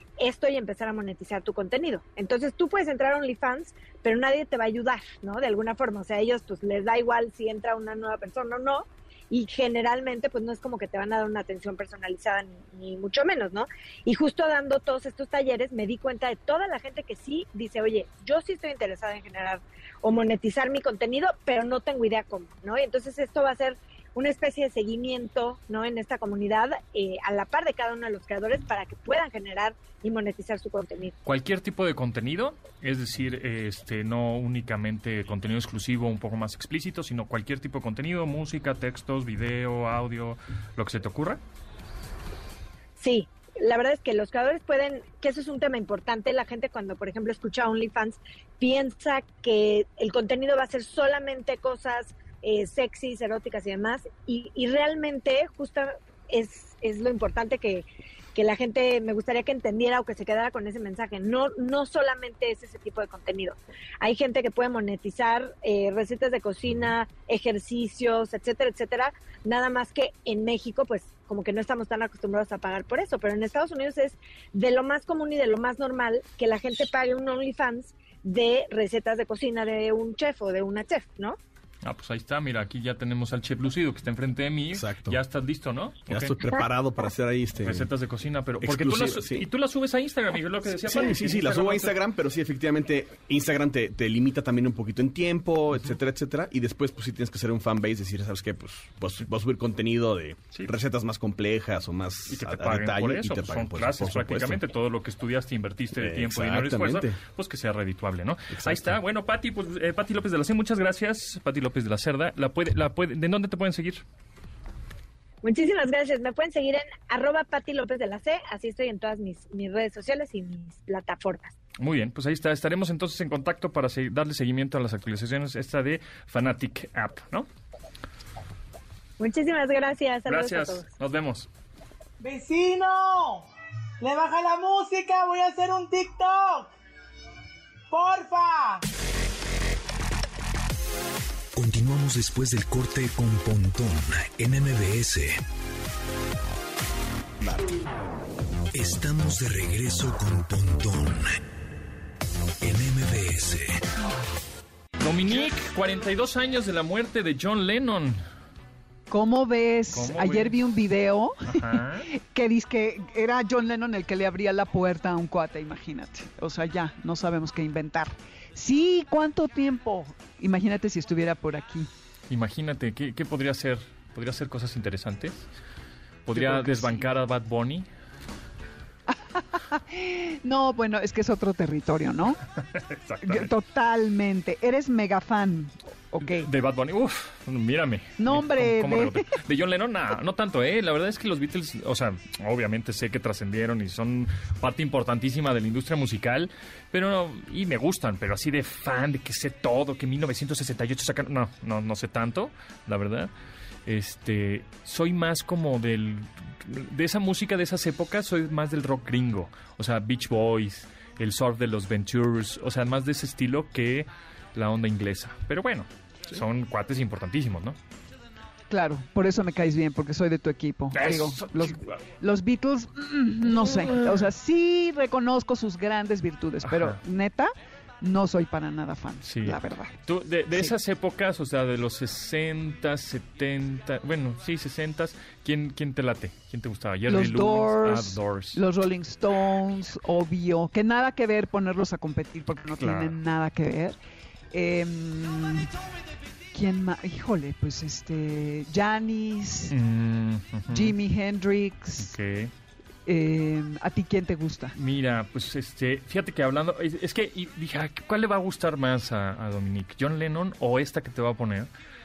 esto y empezar a monetizar tu contenido. Entonces tú puedes entrar a OnlyFans, pero nadie te va a ayudar, ¿no? De alguna forma. O sea, ellos pues les da igual si entra una nueva persona o no. Y generalmente pues no es como que te van a dar una atención personalizada ni, ni mucho menos, ¿no? Y justo dando todos estos talleres me di cuenta de toda la gente que sí dice, oye, yo sí estoy interesada en generar o monetizar mi contenido, pero no tengo idea cómo, ¿no? Y entonces esto va a ser una especie de seguimiento, ¿no? En esta comunidad, eh, a la par de cada uno de los creadores para que puedan generar y monetizar su contenido. cualquier tipo de contenido, es decir, este no únicamente contenido exclusivo un poco más explícito, sino cualquier tipo de contenido, música, textos, video, audio, lo que se te ocurra. Sí, la verdad es que los creadores pueden, que eso es un tema importante, la gente cuando, por ejemplo, escucha OnlyFans piensa que el contenido va a ser solamente cosas eh, sexys, eróticas y demás, y, y realmente justo es, es lo importante que, que la gente me gustaría que entendiera o que se quedara con ese mensaje. No, no solamente es ese tipo de contenido. Hay gente que puede monetizar eh, recetas de cocina, ejercicios, etcétera, etcétera. Nada más que en México, pues como que no estamos tan acostumbrados a pagar por eso. Pero en Estados Unidos es de lo más común y de lo más normal que la gente pague un OnlyFans de recetas de cocina de un chef o de una chef, ¿no? Ah, pues ahí está, mira, aquí ya tenemos al chef Lucido que está enfrente de mí. Exacto. Ya estás listo, ¿no? Ya Ok. estoy preparado para hacer ahí este... Recetas de cocina, pero porque tú las, sí. y tú las subes a Instagram, Miguel, lo que decía Sí, sí, sí, la subo a Instagram, pero sí, efectivamente, Instagram te, te limita también un poquito en tiempo, etcétera, etcétera. Y después, pues sí tienes que hacer un fanbase, decir, ¿sabes qué? Pues vas, a subir contenido de Sí. recetas más complejas o más y que a- te a paguen detalle, por y eso, te pues, paguen son clases prácticamente, todo lo que estudiaste, invertiste de tiempo, dinero y esfuerzo, pues que sea redituable, ¿no? Ahí está, bueno, Pati, pues eh, Pati López de la C, muchas gracias, Pati López de la Cerda, la puede, la puede, ¿de dónde te pueden seguir? Muchísimas gracias. Me pueden seguir en arroba Pati López de la C. Así estoy en todas mis, mis redes sociales y mis plataformas. Muy bien, pues ahí está, estaremos entonces en contacto para se- darle seguimiento a las actualizaciones esta de Fanatic App, ¿no? Muchísimas gracias. Saludos a Gracias, todos. nos vemos. ¡Vecino! ¡Le baja la música! ¡Voy a hacer un TikTok! ¡Porfa! Continuamos después del corte con Pontón en MBS. Estamos de regreso con Pontón en MBS. Dominique, 42 años de la muerte de John Lennon. ¿Cómo ves? ¿Cómo Ayer ves? vi un video Ajá. que dice que era John Lennon el que le abría la puerta a un cuate, imagínate. O sea, ya, no sabemos qué inventar. Sí, ¿cuánto tiempo? Imagínate si estuviera por aquí. Imagínate, ¿qué, qué podría ser? ¿Podría ser cosas interesantes? ¿Podría desbancar a Bad Bunny? No, bueno, es que es otro territorio, ¿no? Totalmente. Eres mega fan. Ok. De Bad Bunny, uff, mírame. No, hombre, ¿Cómo- cómo de-? De John Lennon, nah, no tanto, ¿eh? La verdad es que los Beatles, o sea, obviamente sé que trascendieron y son parte importantísima de la industria musical, pero, y me gustan, pero así de fan, de que sé todo, que 1968 sacaron, no, no, no sé tanto, la verdad. Este, soy más como del, de esa música de esas épocas, soy más del rock gringo, o sea, Beach Boys, el surf de los Ventures, o sea, más de ese estilo que la onda inglesa. Pero bueno, son cuates importantísimos, ¿no? Claro, por eso me caes bien, porque soy de tu equipo. Digo, los, Beatles, mm, no sé. O sea, sí reconozco sus grandes virtudes, pero neta, no soy para nada fan, Sí. la verdad. Tú, de, de Sí. esas épocas, o sea, de los 60, 70, bueno, sí, 60, ¿quién, quién te late? ¿Quién te gustaba? Jerry Los Lewis, Doors, ah, Doors. los Rolling Stones, obvio, que nada que ver ponerlos a competir porque no Claro. tienen nada que ver. Em, ¿Quién más? Híjole, pues este, Janis, Mm. Jimi Hendrix. Ok. em, ¿A ti quién te gusta? Mira, pues este, fíjate que hablando, es, es que y dije, ¿cuál le va a gustar más a, a Dominique? ¿John Lennon o esta que te va a poner?